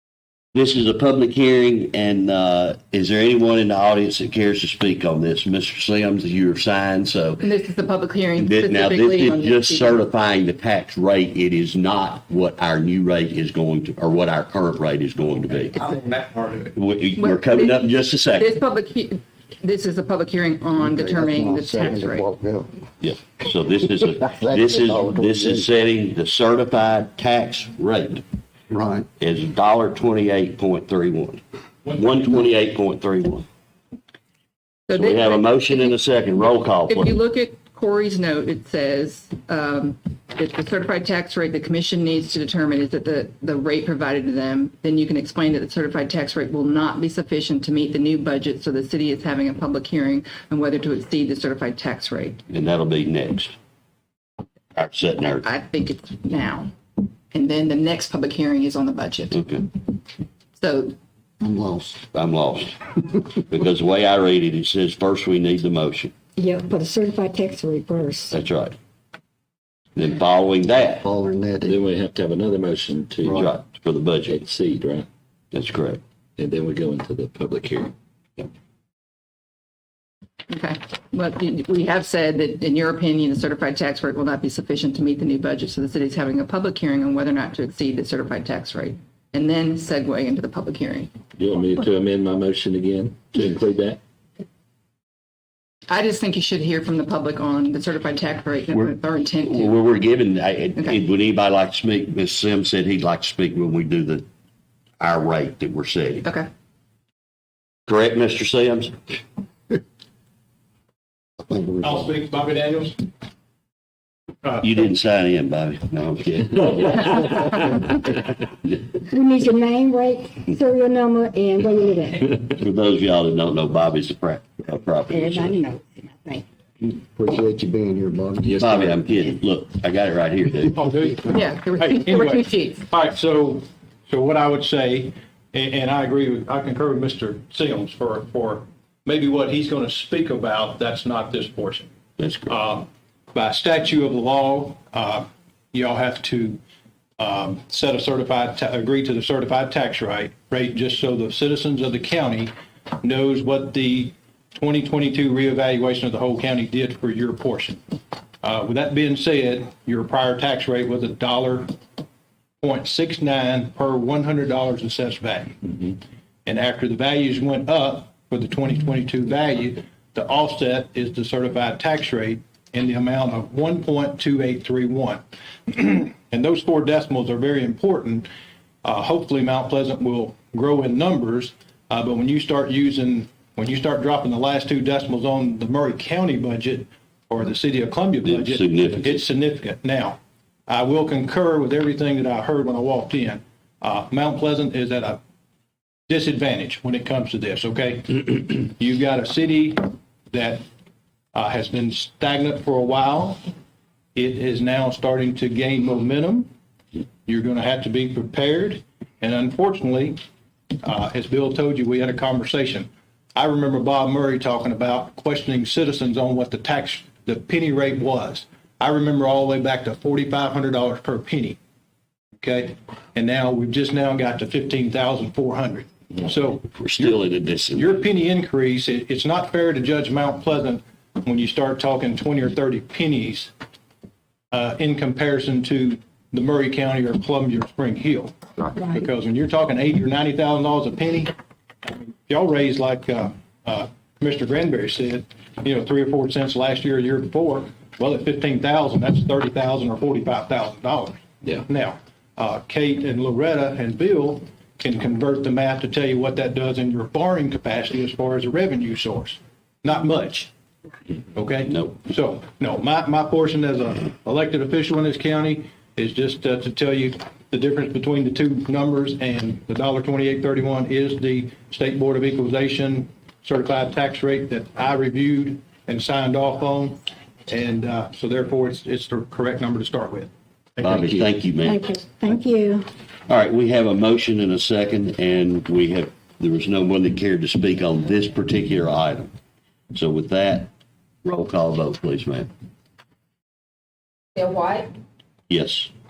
This is a public hearing, and uh, is there anyone in the audience that cares to speak on this? Mr. Sims, you're signed, so. And this is the public hearing Thi- Now, this Mm-hmm. specifically on is this. just certifying the tax rate. It is not what our new rate is going to, or what our current rate is going to be. I'm on that part of it. We- We're coming up in just a This second. public, he- this is a public hearing on determining the tax rate. Yeah. So this is, a- this is, this is setting the certified tax rate Right. is dollar twenty-eight point three one. One twenty-eight point three one. So So we this- have a motion and a second. Roll call, If you please. look at Corey's note, it says um, that the certified tax rate the commission needs to determine is that the, the rate provided to them. Then you can explain that the certified tax rate will not be sufficient to meet the new budget, so the city is having a public hearing on whether to exceed the certified tax rate. And that'll be next. All right, setting our, I think it's now. And then the next public hearing is on the budget. okay. So I'm lost. I'm lost. Because the way I read it, it says first we need the motion. Yeah, but a certified tax rate first. That's right. Then following that, Following that, Then we have to have another motion to right, for the budget. exceed, right? That's correct. And then we go into the public hearing. Okay. Well, you- we have said that, in your opinion, the certified tax rate will not be sufficient to meet the new budget, so the city's having a public hearing on whether or not to exceed the certified tax rate, and then segue into the public hearing. You want me to amend my motion again to include that? I just think you should hear from the public on the certified tax rate We're- and our intent to. Well, we're given, I- it- Okay. it- would anybody like to speak? Ms. Sims said he'd like to speak when we do the, our rate that we're setting. Okay. Correct, Mr. Sims? I think we I'll speak, Bobby Daniels. You didn't sign in, Bobby. No, I'm kidding. We need your name, right, serial number, and where you live at. For those of y'all that don't know, Bobby's a pra- a property. Everybody attorney. knows, I think. appreciate you being here, Bobby. Yes, Bobby, sir. I'm kidding. Look, I got it right here, dude. Oh, do you? Yeah, there were Hey, two- there were two anyway. sheets. All right, so, so what I would say, and, and I agree, with I concur with Mr. Sims for, for maybe what he's going to speak about, that's not this portion. That's correct. Uh, By statute of the law, uh, y'all have to um, set a certified, ta- agree to the certified tax rate, rate, just so the citizens of the county knows what the 2022 reevaluation of the whole county did for your portion. Uh, With that being said, your prior tax rate was a dollar point six nine per $100 assessed value. And after the values went up for the 2022 value, the offset is the certified tax rate in the amount of 1.2831. And those four decimals are very important. Uh, Hopefully, Mount Pleasant will grow in numbers, uh, but when you start using, when you start dropping the last two decimals on the Murray County budget or the City of Columbia It's budget, significant. it's significant. Now, I will concur with everything that I heard when I walked in. Uh, Mount Pleasant is at a disadvantage when it comes to this, okay? You've got a city that uh, has been stagnant for a while. It is now starting to gain momentum. You're going to have to be prepared. And unfortunately, uh, as Bill told you, we had a conversation. I remember Bob Murray talking about questioning citizens on what the tax, the penny rate was. I remember all the way back to $4,500 per penny okay? And now we've just now got to fifteen thousand four hundred. So We're still in a distance. your penny increase, it, it's not fair to judge Mount Pleasant when you start talking twenty or thirty pennies uh, in comparison to the Murray County or Columbia or Spring Hill. Because when you're talking eighty or ninety thousand dollars a penny, I mean, y'all raised like, uh, uh, Mr. Granberry said, you know, three or four cents last year, year before. Well, at fifteen thousand, that's thirty thousand or forty-five thousand dollars. Yeah. Now, uh, Kate and Loretta and Bill can convert the math to tell you what that does in your borrowing capacity as far as a revenue source. Not much. Okay? Nope. So, no, my, my portion as a elected official in this county is just uh, to tell you the difference between the two numbers and the dollar twenty-eight thirty-one is the State Board of Equalization certified tax rate that I reviewed and signed off on. And uh, so therefore, it's, it's the correct number to start with. Bobby, thank you, man. Thank you, thank you. All right, we have a motion and a second, and we have, there was no one that cared to speak on this particular item. So with that, roll call vote, please, ma'am. Bill White, Yes.